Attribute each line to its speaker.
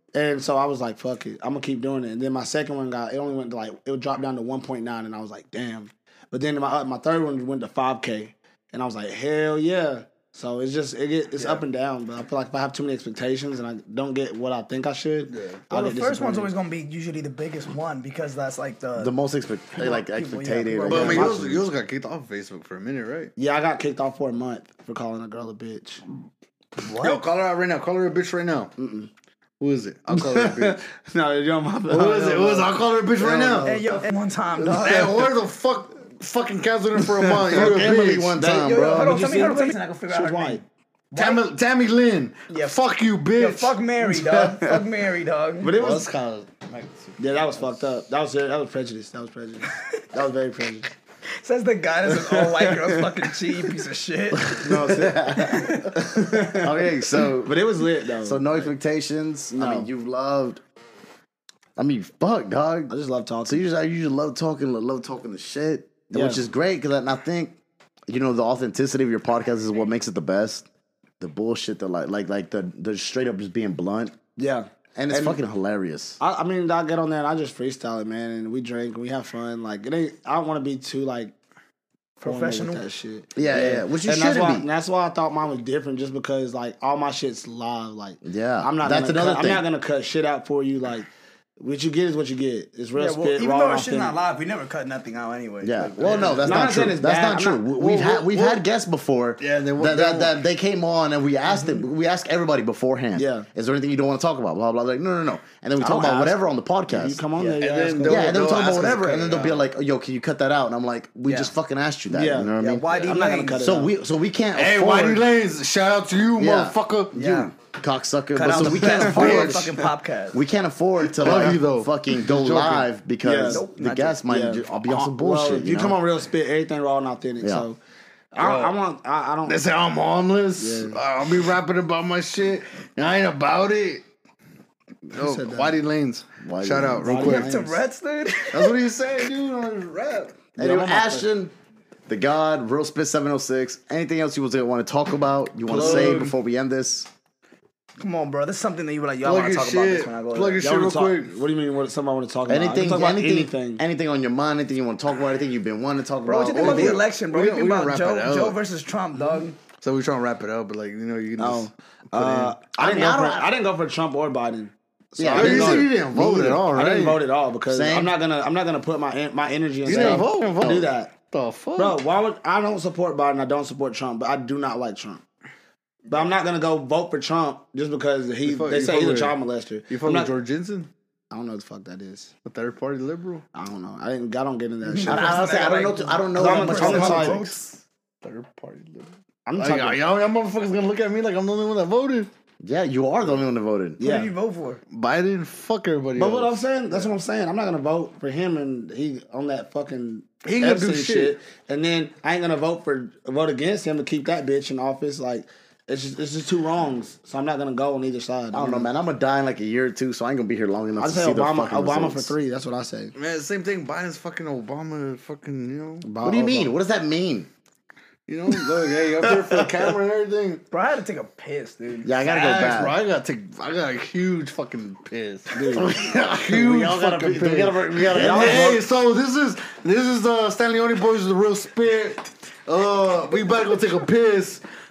Speaker 1: And so I was like, fuck it. I'm gonna keep doing it. And then my second one got it only went to like it dropped down to one point nine uh, and I was like, damn. But then my my third one went to five K. And I was like, hell yeah. So it's just it get, it's up and down. But I feel like if I have too many expectations and I don't get what I think I should,
Speaker 2: Well,
Speaker 1: I'll
Speaker 2: the
Speaker 1: get
Speaker 2: first one's
Speaker 1: disappointed.
Speaker 2: always gonna be usually the biggest one because that's like the,
Speaker 3: The most expect like
Speaker 2: people, yeah,
Speaker 3: expected.
Speaker 2: people
Speaker 3: or-
Speaker 4: But I mean,
Speaker 1: Yeah,
Speaker 4: you also, you also got kicked off of Facebook for a minute, right?
Speaker 1: Yeah, I got kicked off for a month for calling a girl a bitch.
Speaker 2: what?
Speaker 4: Yo, call her out right now. Call her a bitch right now. Who is it? I'll call her a bitch.
Speaker 1: no, you're on my
Speaker 4: Who is it? Who is it? I'll call her a bitch right now.
Speaker 2: Hey, yo, and one time, dog.
Speaker 4: Hey, where the fuck fucking canceled her for a month? You're a
Speaker 3: Fuck Emily
Speaker 4: bitch.
Speaker 3: one
Speaker 4: That-
Speaker 3: time,
Speaker 2: Yo, yo, hold
Speaker 3: bro.
Speaker 2: on, tell me, hold on, tell me, and I can figure out
Speaker 1: She's
Speaker 2: her
Speaker 1: white.
Speaker 2: name.
Speaker 4: Tammy, Tammy Lynn.
Speaker 2: Yeah.
Speaker 4: Fuck you, bitch.
Speaker 2: Yo, fuck Mary, dog. fuck Mary, dog.
Speaker 1: But it was
Speaker 4: That's kind of like,
Speaker 1: yeah, that was fucked up. That was that was prejudice. That was prejudice. that was very prejudice.
Speaker 2: Says the guy that's an all white girl fucking cheat piece of shit.
Speaker 1: No, it's-
Speaker 3: Okay, so
Speaker 1: but it was lit though.
Speaker 3: So no expectations. I mean, you've loved. I mean, fuck, dog.
Speaker 1: I just love talking.
Speaker 3: So you just, I usually love talking, love talking the shit,
Speaker 1: Yeah.
Speaker 3: which is great because I, I think you know the authenticity of your podcast is what makes it the best. The bullshit, the like, like, like the the straight up just being blunt,
Speaker 1: yeah,
Speaker 3: and it's fucking hilarious.
Speaker 1: I, I mean, I get on there and I just freestyle it, man, and we drink and we have fun. Like it ain't. I don't want to be too like formal with
Speaker 2: Professional.
Speaker 1: that shit.
Speaker 3: Yeah, yeah, yeah, which you
Speaker 1: and that's
Speaker 3: shouldn't
Speaker 1: why,
Speaker 3: be.
Speaker 1: and that's why I thought mine was different, just because like all my shit's live. Like,
Speaker 3: Yeah,
Speaker 1: I'm not.
Speaker 3: that's
Speaker 1: gonna
Speaker 3: another
Speaker 1: cut,
Speaker 3: thing.
Speaker 1: I'm not gonna cut shit out for you. Like, what you get is what you get. It's real
Speaker 2: Yeah,
Speaker 1: spit,
Speaker 2: well, even
Speaker 1: raw,
Speaker 2: though
Speaker 1: and
Speaker 2: it's shit's not
Speaker 1: authentic.
Speaker 2: live, we never cut nothing out anyway.
Speaker 3: Yeah. Well, no, that's
Speaker 1: No, I'm
Speaker 3: not
Speaker 1: not saying
Speaker 3: true.
Speaker 1: it's
Speaker 3: That's
Speaker 1: bad.
Speaker 3: not
Speaker 1: I'm
Speaker 3: true.
Speaker 1: not-
Speaker 3: We-
Speaker 1: well,
Speaker 3: we've
Speaker 1: well,
Speaker 3: had we've
Speaker 1: well-
Speaker 3: had guests before.
Speaker 4: Yeah, they were-
Speaker 3: that,
Speaker 4: they
Speaker 3: that,
Speaker 4: were-
Speaker 3: that they came on and we asked them. We asked everybody beforehand.
Speaker 1: Mm-hmm. Yeah.
Speaker 3: Is there anything you don't want to talk about? Blah blah. blah. Like no no no. And then we talk
Speaker 1: don't
Speaker 3: about
Speaker 1: ask.
Speaker 3: whatever on the podcast.
Speaker 1: You come on there,
Speaker 4: and
Speaker 1: you
Speaker 4: then
Speaker 1: ask them.
Speaker 4: they'll-
Speaker 3: yeah, and they'll
Speaker 4: they'll
Speaker 3: talk about
Speaker 4: ask us to
Speaker 3: whatever,
Speaker 4: cut
Speaker 3: and then
Speaker 4: it
Speaker 3: they'll be
Speaker 4: out.
Speaker 3: like, oh, "Yo, can you cut that out?" And I'm like, "We
Speaker 2: Yeah.
Speaker 3: just fucking asked you that."
Speaker 1: Yeah.
Speaker 3: You know what I
Speaker 2: Yeah,
Speaker 3: mean?
Speaker 2: why do
Speaker 1: I'm not gonna
Speaker 2: you
Speaker 1: cut it
Speaker 3: so we so we can't
Speaker 4: Hey,
Speaker 3: afford.
Speaker 4: Whitey Lanes, shout out to you,
Speaker 3: Yeah.
Speaker 4: motherfucker.
Speaker 3: Yeah. Cocksucker.
Speaker 2: Cut
Speaker 3: But
Speaker 2: out
Speaker 3: so
Speaker 2: the
Speaker 3: we
Speaker 2: best
Speaker 3: can't afford.
Speaker 2: part fucking podcast.
Speaker 3: We can't afford to
Speaker 4: Love
Speaker 3: like
Speaker 4: you, though.
Speaker 3: fucking go
Speaker 4: joking.
Speaker 3: live because
Speaker 1: Yeah. Nope,
Speaker 3: the
Speaker 2: not
Speaker 3: guests might
Speaker 1: Yeah.
Speaker 3: ju- I'll be on some
Speaker 1: Well,
Speaker 3: bullshit.
Speaker 1: if you,
Speaker 3: know?
Speaker 1: come on real spit, everything raw and authentic.
Speaker 3: Yeah.
Speaker 1: So, I, I want. I, I don't.
Speaker 4: They say I'm harmless.
Speaker 1: Yeah.
Speaker 4: I'll be rapping about my shit. And I ain't about it. Yo,
Speaker 1: said that?
Speaker 4: Whitey Lanes.
Speaker 3: Whitey
Speaker 4: Shout out real
Speaker 1: Whitey
Speaker 4: quick.
Speaker 1: Lanes.
Speaker 2: to Reds, dude.
Speaker 4: That's what he said, dude, on his rap.
Speaker 3: Anyway,
Speaker 1: Yeah, I'm not-
Speaker 3: Ashton, the God, Real Spit 706. Anything else you was want to talk about? You want to say
Speaker 4: Plug.
Speaker 3: before we end this?
Speaker 2: Come on, bro. This is something that you were like, y'all
Speaker 4: Plug
Speaker 2: want to
Speaker 4: his
Speaker 2: talk about
Speaker 4: shit.
Speaker 2: this when I go
Speaker 4: Plug
Speaker 2: there.
Speaker 4: his
Speaker 1: Y'all
Speaker 4: shit
Speaker 1: wanna
Speaker 4: real
Speaker 1: talk-
Speaker 4: quick.
Speaker 1: What do you mean? What something I want to talk about? I can
Speaker 3: Anything,
Speaker 1: talk about
Speaker 3: anything,
Speaker 1: anything.
Speaker 3: anything, on your mind? Anything you want to talk about? Anything you've been wanting to talk
Speaker 2: Bro, what
Speaker 3: about?
Speaker 2: you think about
Speaker 3: Anything-
Speaker 2: the election, bro?
Speaker 4: we
Speaker 2: You
Speaker 4: gonna-
Speaker 2: think
Speaker 4: we gonna
Speaker 2: about
Speaker 4: wrap it
Speaker 2: Joe,
Speaker 4: up.
Speaker 2: Joe versus Trump, dog?
Speaker 4: So we trying to wrap it up, but like, you know, you can
Speaker 1: No,
Speaker 4: just.
Speaker 1: uh, I didn't
Speaker 3: Oh, I
Speaker 1: go for
Speaker 3: don't-
Speaker 1: I didn't go for Trump or Biden. So
Speaker 3: Yeah,
Speaker 1: I
Speaker 4: Yo,
Speaker 1: didn't
Speaker 4: Oh. you
Speaker 1: go-
Speaker 4: said you didn't vote at all, right?
Speaker 1: I didn't vote at all because
Speaker 3: Same.
Speaker 1: I'm not gonna I'm not gonna put my en- my energy in
Speaker 4: You didn't
Speaker 1: saying,
Speaker 4: vote?
Speaker 1: "Don't do that.
Speaker 4: The fuck?
Speaker 1: Bro, why would I don't support Biden, I don't support Trump, but I do not like Trump. But I'm not gonna go vote for Trump just because he
Speaker 4: You fuck-
Speaker 1: they
Speaker 4: you
Speaker 1: say
Speaker 4: fuck
Speaker 1: he's a
Speaker 4: with-
Speaker 1: child molester.
Speaker 4: you
Speaker 1: I'm
Speaker 4: fucking
Speaker 1: not-
Speaker 4: George Jensen?
Speaker 1: I don't know what the fuck that is.
Speaker 4: A third party liberal?
Speaker 1: I don't know. I didn't I don't get into that shit.
Speaker 3: I,
Speaker 1: I'm
Speaker 3: I honestly, I don't know. I don't know
Speaker 1: I'm
Speaker 3: how
Speaker 1: a-
Speaker 3: much
Speaker 1: I'm a
Speaker 3: I'm
Speaker 1: type.
Speaker 3: politics.
Speaker 4: Third party liberal. Like,
Speaker 1: talking
Speaker 4: y'all, y'all motherfuckers gonna look at me like I'm the only one that voted.
Speaker 3: Yeah, you are the only one that voted.
Speaker 2: Who
Speaker 1: Yeah.
Speaker 2: did you vote for?
Speaker 4: Biden, fuck everybody.
Speaker 1: But
Speaker 4: else.
Speaker 1: what I'm saying, that's what I'm saying. I'm not gonna vote for him and he on that fucking
Speaker 4: He gonna do
Speaker 1: Epstein
Speaker 4: shit.
Speaker 1: And then I ain't gonna vote for vote against him to keep that bitch in office. Like it's just it's just two wrongs. So I'm not gonna go on either side.
Speaker 3: I don't know, man. I'm gonna die in like a year or two, so I ain't gonna be here long enough
Speaker 1: I
Speaker 3: to
Speaker 1: say
Speaker 3: see the
Speaker 1: Obama
Speaker 3: fucking
Speaker 1: Obama for
Speaker 3: results.
Speaker 1: three. That's what I say.
Speaker 4: Man, same thing. Biden's fucking Obama, fucking, you know.
Speaker 3: What do you mean? What does that mean?
Speaker 4: You know, look, hey, up here for the camera and everything.
Speaker 2: Bro, I had to take a piss, dude.
Speaker 3: Yeah, I gotta go
Speaker 4: Facts,
Speaker 3: back.
Speaker 4: bro. I gotta take. I got a huge fucking piss, dude.
Speaker 3: We
Speaker 4: huge
Speaker 3: all gotta
Speaker 4: fucking
Speaker 3: be.
Speaker 4: piss.
Speaker 3: We gotta. We gotta.
Speaker 4: And hey, so this is this is uh, Stanley Oni Boys with the real spit. Uh, we about to go take a piss.